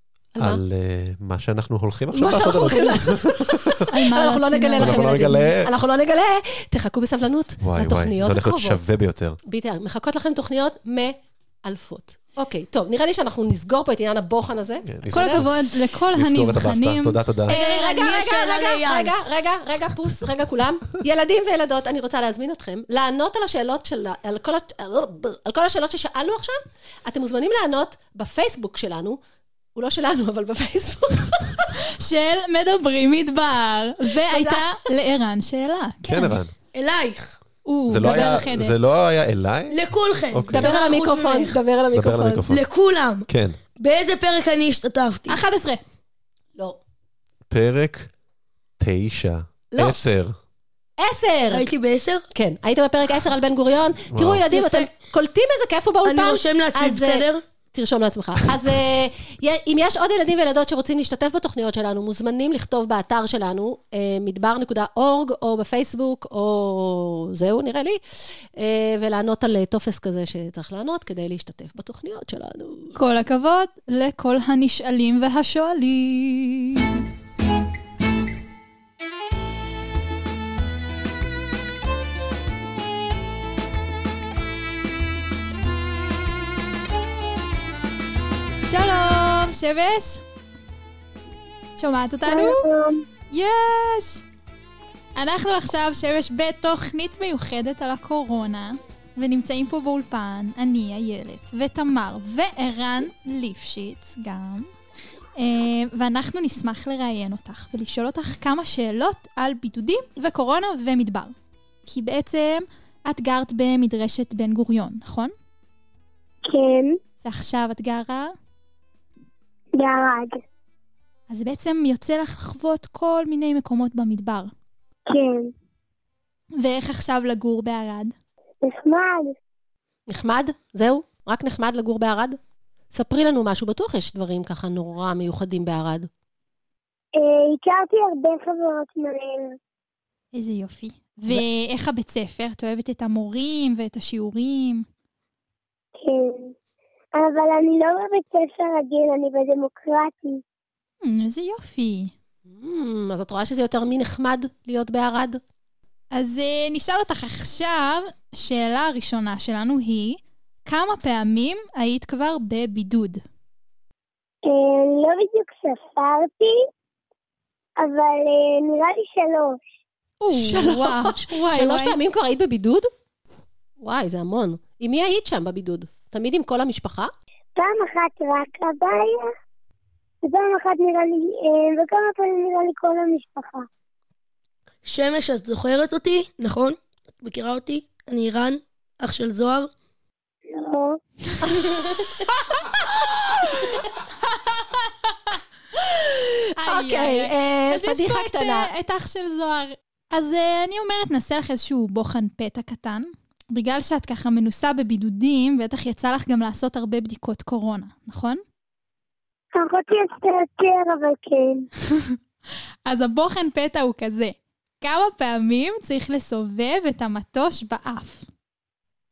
על מה? על אה, מה שאנחנו הולכים עכשיו מה לעשות. שאנחנו על הולכים התוכנית. לעשות. על מה אנחנו לא עשינו? נגלה לכם אנחנו לא נגלה. ילדים. אנחנו לא נגלה. תחכו בסבלנות וואי וואי, זה לתוכניות הולך להיות הקרובות. שווה ביותר. בדיוק, מחכות לכם תוכניות מאלפות. אוקיי, טוב, נראה לי שאנחנו נסגור פה את עניין הבוחן הזה. כן, כל נסגור- הכבוד לכל נסגור את הנבחנים. הבסטה. תודה, תודה. אה, רגע, אני רגע, השאלה רגע, לאייל. רגע, רגע, רגע, פוס, רגע, כולם. ילדים וילדות, אני רוצה להזמין אתכם לענות על השאלות של... ה- על כל, הש- על כל השאלות ששאלנו עכשיו. אתם מוזמנים לענות בפייסבוק שלנו. הוא לא שלנו, אבל בפייסבוק. של מדברים מדבר. והייתה לערן שאלה. כן, ערן. אלייך. הוא זה לא היה- מדבר בחדר. זה לא היה אליי? לכולכם. אוקיי. דבר על חוץ המיקרופון, ממך. דבר על דבר המיקרופון. למיקרופון. לכולם. כן. באיזה פרק אני השתתפתי? 11. לא. פרק תשע. לא. עשר. עשר! הייתי בעשר? כן, היית בפרק עשר על בן גוריון. תראו, ילדים, יפה. אתם קולטים איזה כיף הוא באולפן? אני רושם לעצמי, אז, אה, בסדר? תרשום לעצמך. אז אה, יה- אם יש עוד ילדים וילדות שרוצים להשתתף בתוכניות שלנו, מוזמנים לכתוב באתר שלנו, אה, מדבר.org, או בפייסבוק, או זהו, נראה לי, אה, ולענות על אה, טופס כזה שצריך לענות כדי להשתתף בתוכניות שלנו. כל הכבוד לכל הנשאלים והשואלים. שלום, שמש? שומעת אותנו? יש! אנחנו עכשיו שמש בתוכנית מיוחדת על הקורונה, ונמצאים פה באולפן, אני, איילת, ותמר, וערן ליפשיץ גם. אה, ואנחנו נשמח לראיין אותך ולשאול אותך כמה שאלות על בידודים וקורונה ומדבר. כי בעצם את גרת במדרשת בן גוריון, נכון? כן, ועכשיו את גרה ירד. אז בעצם יוצא לך לחוות כל מיני מקומות במדבר. כן, ואיך עכשיו לגור בערד? נחמד. נחמד? זהו? רק נחמד לגור בערד? ספרי לנו משהו, בטוח יש דברים ככה נורא מיוחדים בערד. אה, הכרתי הרבה חברות מהעיר. איזה יופי. ואיך הבית ספר? את אוהבת את המורים ואת השיעורים? כן. אבל אני לא בבית ספר רגיל, אני בדמוקרטי. Hmm, איזה יופי. אמ, אז את רואה שזה יותר מנחמד להיות בערד? אז אה, נשאל אותך עכשיו, שאלה הראשונה שלנו היא, כמה פעמים היית כבר בבידוד? אה, לא בדיוק ספרתי, אבל אה, נראה לי שלוש. או, שלוש. וואו, וואי, שלוש וואי. פעמים כבר היית בבידוד? וואי, זה המון. עם מי היית שם בבידוד? תמיד עם כל המשפחה? פעם אחת רק הבעיה, ופעם אחת נראה לי, אה, וכמה פעמים נראה לי כל המשפחה. שמש, את זוכרת אותי? נכון? את מכירה אותי? אני רן, אח של זוהר. לא. איי, איי, איי. אה, אז יש פה את, אה, את אח של זוהר. אז אה, אני אומרת, נעשה לך איזשהו בוחן פתע קטן. בגלל שאת ככה מנוסה בבידודים, בטח יצא לך גם לעשות הרבה בדיקות קורונה, נכון? אחותי עשתה יותר, אבל כן. אז הבוחן פתע הוא כזה, כמה פעמים צריך לסובב את המטוש באף?